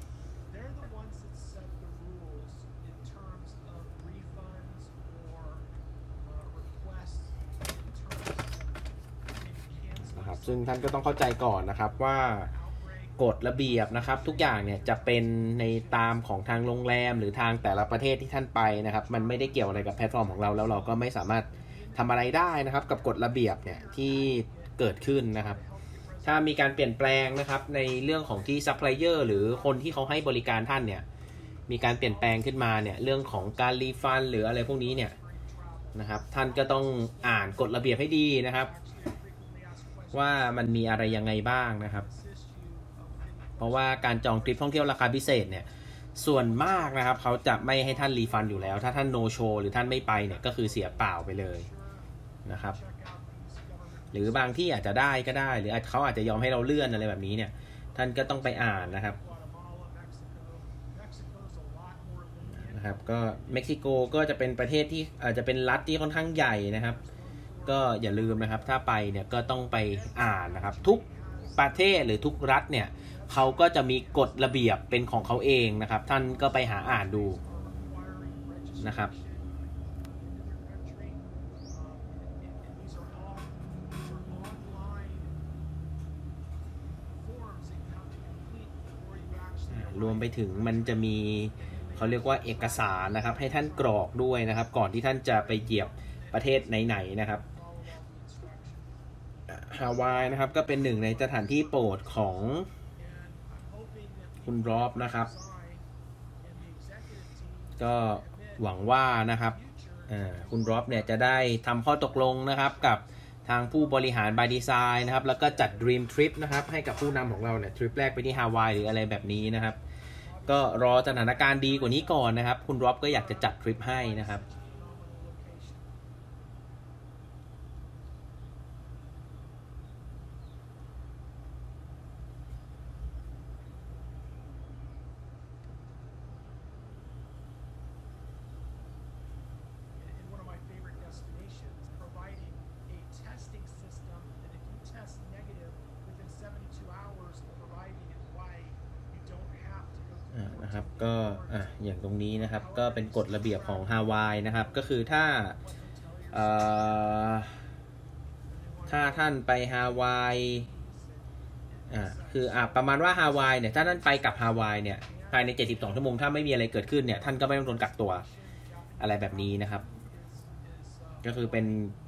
They're the ones that set the rules in terms of refunds or uh, requests in terms of maybe นะครับ canceling ซึ่งท่านก็ต้องเข้าใจก่อนนะครับว่า outbreak กฎระเบียบนะครับ ทุกอย่างเนี่ยจะเป็นในตามของทางโรงแรมหรือทางแต่ละประเทศที่ท่านไปนะครับ มันไม่ได้เกี่ยวอะไรกับแพลตฟอร์มของเราแล้วเราก็ไม่สามารถทำอะไรได้นะครับ กับกฎระเบียบเนี่ยที่ เกิดขึ้นนะครับ ถ้ามีการเปลี่ยนแปลงนะครับ ในเรื่องของที่ซัพพลายเออร์หรือคนที่เขาให้บริการท่านเนี่ย มีการเปลี่ยนแปลงขึ้นมาเนี่ย เรื่องของการรีฟันหรืออะไรพวกนี้เนี่ยนะครับ ท่านก็ต้องอ่านกฎระเบียบให้ดีนะครับ ว่ามันมีอะไรยังไงบ้างนะครับ เพราะว่าการจองทริปท่องเที่ยวราคาพิเศษเนี่ยส่วนมากนะครับเขาจะไม่ให้ท่านรีฟันอยู่แล้ว ถ้าท่านโนโชหรือท่านไม่ไปเนี่ยก็คือเสียเปล่าไปเลยนะครับ หรือบางที่อาจจะได้ก็ได้ หรือเขาอาจจะยอมให้เราเลื่อนอะไรแบบนี้เนี่ย ท่านก็ต้องไปอ่านนะครับนะครับก็เม็กซิโกก็จะเป็นประเทศที่อาจจะเป็นรัฐที่ค่อนข้างใหญ่นะครับ ก็อย่าลืมนะครับ ถ้าไปเนี่ยก็ต้องไปอ่านนะครับ ทุกประเทศหรือทุกรัฐเนี่ยเขาก็จะมีกฎระเบียบเป็นของเขาเองนะครับ ท่านก็ไปหาอ่านดูนะครับ รวมไปถึงมันจะมีเขาเรียกว่าเอกสารนะครับ ให้ท่านกรอกด้วยนะครับ ก่อนที่ท่านจะไปเหยียบประเทศไหนๆนะครับฮาวายนะครับก็เป็นหนึ่งในสถานที่โปรดของคุณรอบนะครับ ก็หวังว่านะครับคุณรอบเนี่ยจะได้ทำข้อตกลงนะครับกับทางผู้บริหารบายดีไซน์นะครับ แล้วก็จัด Dream Trip นะครับ ให้กับผู้นำของเราเนี่ยทริปแรกไปที่ฮาวายหรืออะไรแบบนี้นะครับ ก็รอสถานการณ์ดีกว่านี้ก่อนนะครับ คุณร็อบก็อยากจะจัดทริปให้นะครับ in one of my favorite destinations, providing a testing system that if you test negative within 72 hours of arriving in Hawaii, you don't have to go อ่า through นะครับ quarantine ก็อะอย่างตรงนี้นะครับก็เป็นกฎระเบียบของฮาวายนะครับ ก็คือถ้าถ้าท่านไปฮาวายอ่าคืออ่าประมาณว่าฮาวายเนี่ยถ้าท่านไปกับฮาวายเนี่ยภายใน 72 ชั่วโมงถ้าไม่มีอะไรเกิดขึ้นเนี่ยท่านก็ไม่ต้องโดนกักตัวอะไรแบบนี้นะครับ ก็คือเป็น